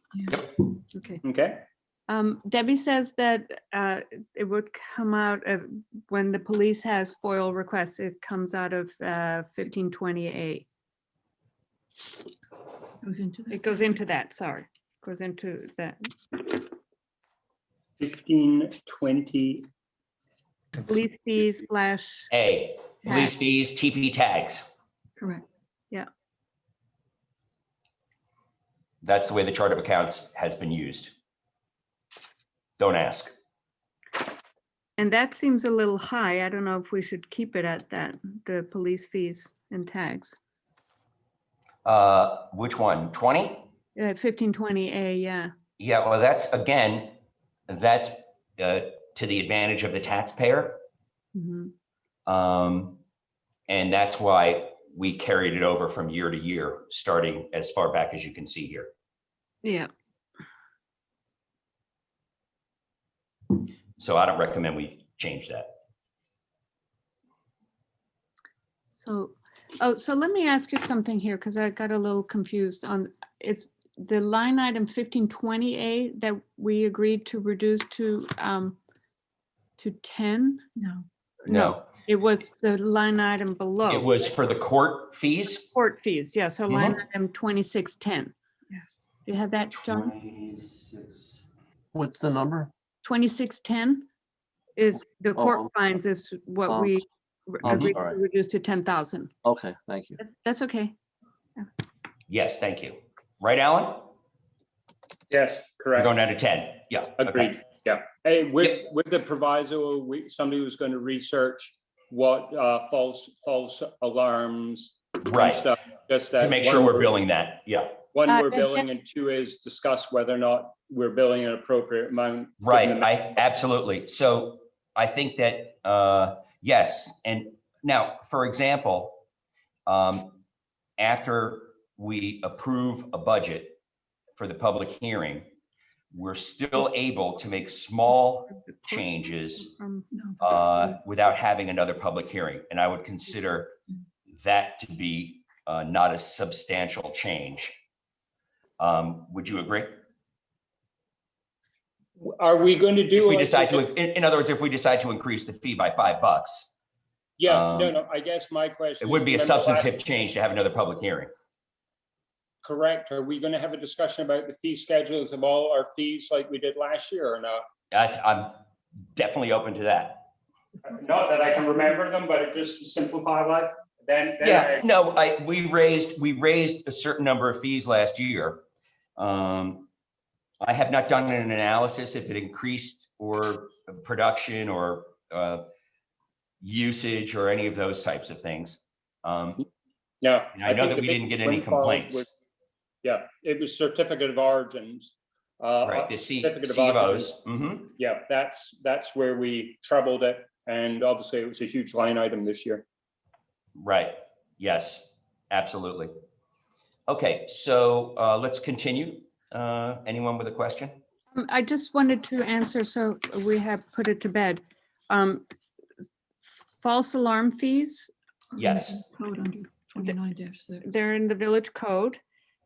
Okay. Okay, Um, Debbie says that, uh, it would come out of, when the police has FOIL requests, it comes out of, uh, fifteen twenty-eight. Goes into that. It goes into that, sorry, goes into that. fifteen twenty, Police fees slash, A, police fees, TP tags. Correct. That's the way the chart of accounts has been used. Don't ask. and that seems a little high. I don't know if we should keep it at that, the police fees and tags. Uh, which one? 20? Uh, fifteen twenty A, yeah. Yeah, well, that's, again, that's uh, to the advantage of the taxpayer. Mhm. Um, And that's why we carried it over from year to year, starting as far back as you can see here. Yeah, So I don't recommend we change that. so, oh, so let me ask you something here, because I got a little confused on, it's the line item fifteen twenty A that we agreed to reduce to, um, to ten? No. No, It was the line item below. it was for the court fees. Court fees, yeah, so line Uh-huh. item twenty-six ten. Yes. You had that, John? 26. What's the number? Twenty-six ten is the Oh. court fines is Oh. what we re- I'm agreed to sorry. reduce to ten thousand. Okay, thank you. That's okay. Yes, thank you. Right, Alan? yes, You're correct. going down to 10. Yeah. okay. Agreed, yeah. Hey, with, with the proviso, we, somebody was going to research what uh, false, false alarms. and Right. stuff, Just that. To make sure one- we're billing that. Yeah. One, Uh, we're yeah. billing, and two is discuss whether or not we're billing an appropriate amount. given Right, the- I, absolutely. So I think that, uh, yes, and now, for example, um, after we approve a budget for the public hearing, we're still able to make small The court changes, from- Um, No. uh, without having another public hearing. And I would consider that to be, uh, not a substantial change. Um, would you agree? Are we going to do? If we like we decide to, did- in, in other words, if we decide to increase the fee by five bucks, Yeah, no, um, no, I guess my question. It would is, be a remember last- substantive change to have another public hearing. Correct. Are we going to have a discussion about the fee schedules of all our fees like we did last year or not? That's, I'm definitely open to that. Not that I can remember them, but just to simplify life, then. then Yeah, no, I, we raised, we raised a certain number of fees last year. Um, I have not done an analysis if it increased or production or, uh, usage or any of those types of things. Um, No. and I know think that the we big didn't get any windfall complaints, was- Yeah, it was certificate of origins. uh, right? The C, E certificate of CVOs. occupancy. Mhm. Yeah, that's, that's where we troubled it. And obviously it was a huge line item this year. right. Yes, absolutely. Okay, so, uh, let's continue. Uh, anyone with a question? Um, I just wanted to answer, so we have put it to bed. Um, False alarm fees, Yes. Code under twenty-nine dash six. they're in the village code.